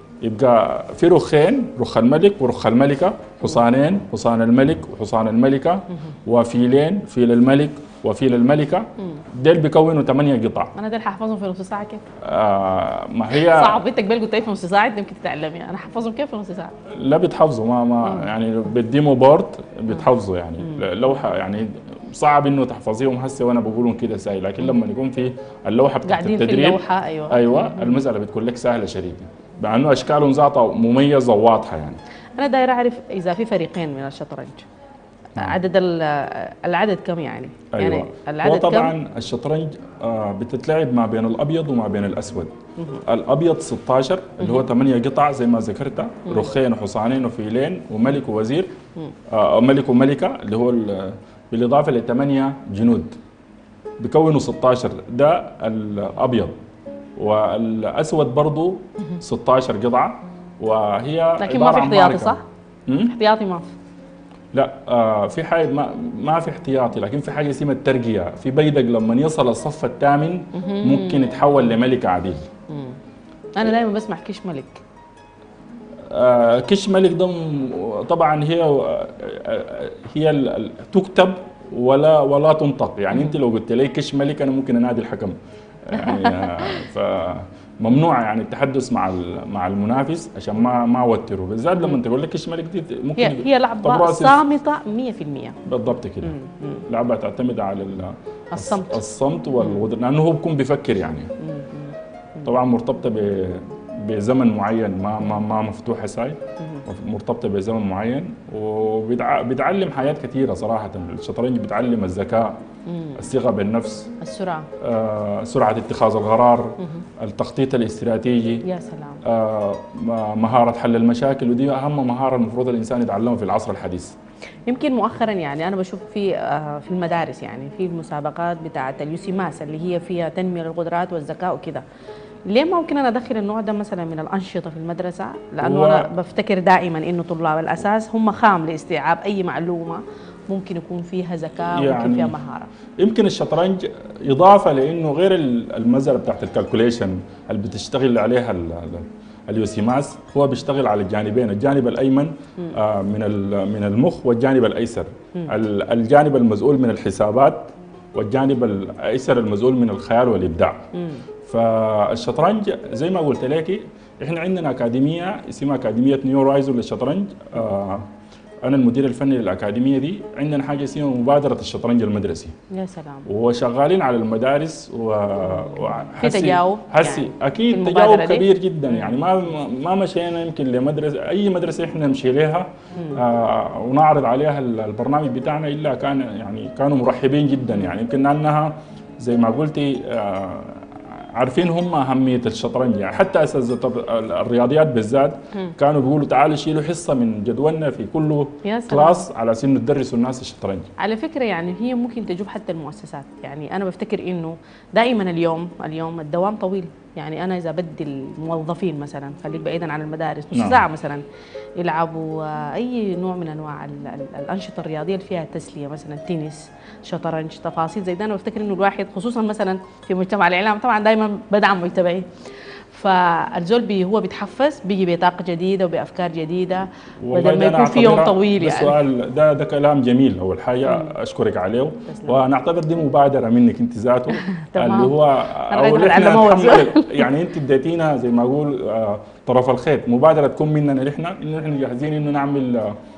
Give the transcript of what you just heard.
يبقى في رخين رخ الملك ورخ الملكه حصانين حصان الملك وحصان الملكة وفيلين فيل الملك وفيل الملكة. ديل بيكونوا ثمانيه قطع. ده اللي حافظهم في نص ساعة كيف؟ آه ما هي صعب أنت قبل قلت في نص ساعة أنت يمكن تتعلمي. أنا حافظهم كيف في نص ساعة؟ لا بيتحفظوا ما ما يعني بالديمو بورد بيتحفظوا يعني. لوحة يعني صعب إنه تحفظيهم هسه وأنا بقولهم كده سهل لكن لما يكون في اللوحة بتاعت قاعدين في التدريب اللوحة أيوه. أيوه المسألة بتكون لك سهلة شديده مع انه اشكالهم ذاتها مميزة وواضحة يعني. أنا داير أعرف إذا في فريقين من الشطرنج. عدد ال- العدد كم يعني؟ يعني هو العدد طبعا كم؟ الشطرنج آه بتتلعب ما بين الأبيض وما بين الأسود. الأبيض 16 اللي هو 8 قطع زي ما ذكرت رخين وحصانين وفيلين وملك ووزير. آه ملك وملكة اللي هو ال- بالإضافة لثمانية جنود. بكونوا 16 ده الأبيض. والأسود برضه 16 قطعة وهي لكن ما في احتياطي. صح؟ احتياطي ما في. لا آه في حاجة ما ما في احتياطي لكن في حاجة اسمها الترقية. في بيدق لما يصل الصف الثامن ممكن يتحول لملك عديل أنا دائما بسمع كيش ملك. آه كش ملك ده طبعا هي آه، آه، هي تكتب ولا ولا تنطق. يعني انت لو قلت لي كش ملك أنا ممكن أنادي الحكم. يعني فممنوع يعني التحدث مع مع المنافس عشان ما ما أوتره بالذات لما تقول لك ملك دي ممكن هي هي لعبة. صامتة 100% بالضبط كده. لعبة تعتمد على ال- الصمت. الصمت والغدر لأنه هو بيكون بيفكر يعني. طبعا مرتبطة ب بزمن معين ما ما ما مفتوحه ساي مرتبطة بزمن معين. وبتعلم حاجات كثيرة صراحة. الشطرنج بتعلم الذكاء الثقه بالنفس. السرعة. آه، سرعة اتخاذ القرار. التخطيط الاستراتيجي. يا سلام. آه، مهارة حل المشاكل. ودي أهم مهارة المفروض الإنسان يتعلمها في العصر الحديث. يمكن مؤخرا يعني أنا بشوف في آه، في المدارس يعني في المسابقات بتاعة اليوسيماس اللي هي فيها تنمية للقدرات والذكاء وكده ليه ممكن أنا أدخل النوع ده مثلا من الأنشطة في المدرسة؟ لأنه هو- أنا بفتكر دائما إنه طلاب الأساس هم خام لاستيعاب أي معلومة ممكن يكون فيها ذكاء ممكن يعني فيها مهارة. يمكن الشطرنج إضافة لإنه غير ال- المساله بتاعت الكالكوليشن اللي بتشتغل عليها ال- ال- اليوسيماس هو بيشتغل على الجانبين الجانب الأيمن آه من من المخ والجانب الأيسر. ال- الجانب المسؤول من الحسابات والجانب الأيسر المسؤول من الخيال والإبداع. فالشطرنج زي ما قلت لك إحنا عندنا أكاديمية اسمها أكاديمية نيو رايزو للشطرنج. آه أنا المدير الفني للأكاديمية دي. عندنا حاجة اسمها مبادرة الشطرنج المدرسي. يا سلام. وشغالين على المدارس و... وحسي- تجاوب حسي يعني أكيد في تجاوب؟ كبير جدا يعني. ما ما مشينا يمكن لمدرسه أي مدرسة إحنا نمشي لها. آه ونعرض عليها ال- البرنامج بتاعنا. إلا كان يعني كانوا مرحبين جدا يعني. يمكن أنها زي ما قلتي آه عارفين هم أهمية الشطرنج يعني. حتى أساتذة الرياضيات بالذات كانوا بيقولوا تعالوا شيلوا حصة من جدولنا في كل. كلاس على أساس إنه تدرسوا الناس الشطرنج. على فكرة يعني هي ممكن تجوب حتى المؤسسات. يعني أنا بفتكر إنه دائما اليوم اليوم الدوام طويل. يعني أنا إذا بدي الموظفين مثلا خليك بعيدا عن المدارس نص نعم. ساعة مثلا يلعبوا آه، أي نوع من أنواع ال- ال- الأنشطة الرياضية اللي فيها تسلية مثلا تنس شطرنج تفاصيل زي ده أنا بفتكر إنه الواحد خصوصا مثلا في مجتمع الإعلام طبعا دائما بدعم مجتمعي فالزول بي هو بيتحفز بيجي بطاقة جديدة وبأفكار جديدة بدل ما يكون في يوم طويل يعني. سؤال ده ده كلام جميل. اول حاجة أشكرك عليه. تسلم. ونعتبر دي مبادرة منك أنت ذاته. اللي هو يعني أنت اديتينا زي ما أقول آه، طرف الخيط. مبادرة تكون مننا نحن انه نحن جاهزين إنه نعمل آه،